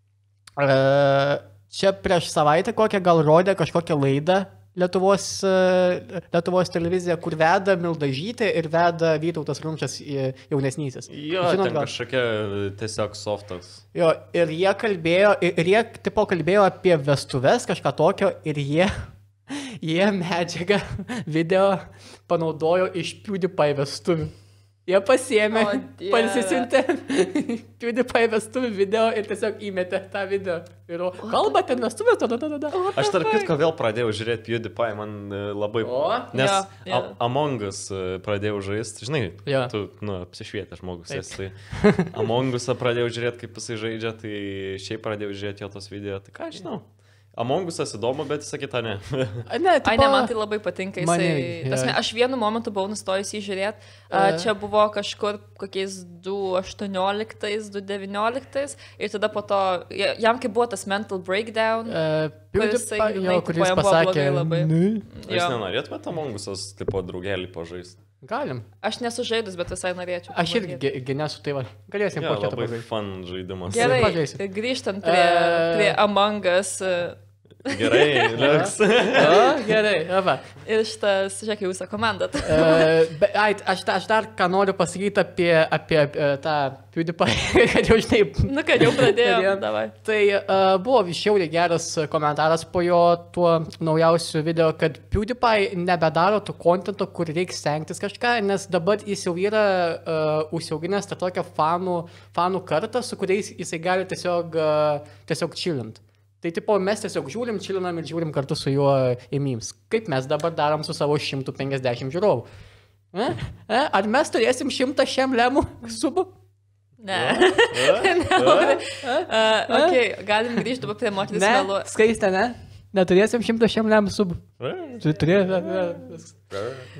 E, čia prieš savaitę kokią gal rodė kažkokią laidą Lietuvos, e, Lietuvos televizija, kur veda Mildažytė ir veda Vytautas Rumčias e, jaunesnysis. Jo, Žinot ten gal? kažkokia e, tiesiog softas. Jo, ir jie kalbėjo, ir, ir jie tipo kalbėjo apie vestuves, kažką tokio, ir jie, jie medžiagą video panaudojo iš PewDiePie vestuvių. Jie pasiemė, O, Dieve. pasisintė PewDiePie vestuvių video ir tiesiog įmetė tą video. Ir o, kalba ten vestuvės, tada, tada, tada. Aš tarp kitko vėl pradėjau žiūrėti PewDiePie, man e, labai... O, Nes jo. A- Among Us e, pradėjau žaisti, žinai, Jo. tu, nu, apsišvietęs žmogus esi. Tai Among Usą pradėjau žiūrėti, kaip jisai žaidžia, tai šiaip pradėjau žiūrėti jo tos video, tai ką aš žinau. Among Usas įdomu, bet visą kitą ne. A, Ne, Ai, tipo, ne, man tai labai patinka. Jisai, irgi, tasme, jo. aš vienu momentu buvau nustojus jį žiūrėti. E. Čia buvo kažkur kokiais 2018, 2019 ir tada po to, ja- jam kaip buvo tas mental breakdown. Uh, Kur jisai PewDiePie, grynai jo, tipo, kuris buvo pasakė, labai. "Nu, Jūs nenorėtumėte Among Usas, tipo, draugelį pažaisti? galim. Aš nesu žaidus, bet visai norėčiau. Aš irgi ge- ge- nesu tai va. Galėsim Ja, po kitą labai fun žaidimas. Gerai, grįžtant prie, E. prie Amangas Gerai, liuks. O, gerai, va. ir šitas, žiūrėk, jūsų komanda. Uh, be, ai, aš, aš dar ką noriu pasakyti apie, apie uh, tą PewDiePie, kad jau žinai. Nu, kad jau davai. Tai uh, buvo šiauriai geras komentaras po jo tuo naujausiu video, kad PewDiePie nebedaro to kontento, kur reikia stengtis kažką, nes dabar jis jau yra uh, užsiauginęs tą tokią fanų, fanų kartą, su kuriais jisai gali tiesiog, uh, tiesiog chillint. Tai tipo, mes tiesiog žiūrim, chillinam ir žiūrim kartu su juo įmims. Kaip mes dabar darom su savo 150 žiūrovų. E? E? Ar mes turėsim 100 šiam lemų subų? Ne. Ok, galim grįžti prie moteris Ne, melu. skaistė, ne? Neturėsim 100 šiam lemų subų. Tu turėsi.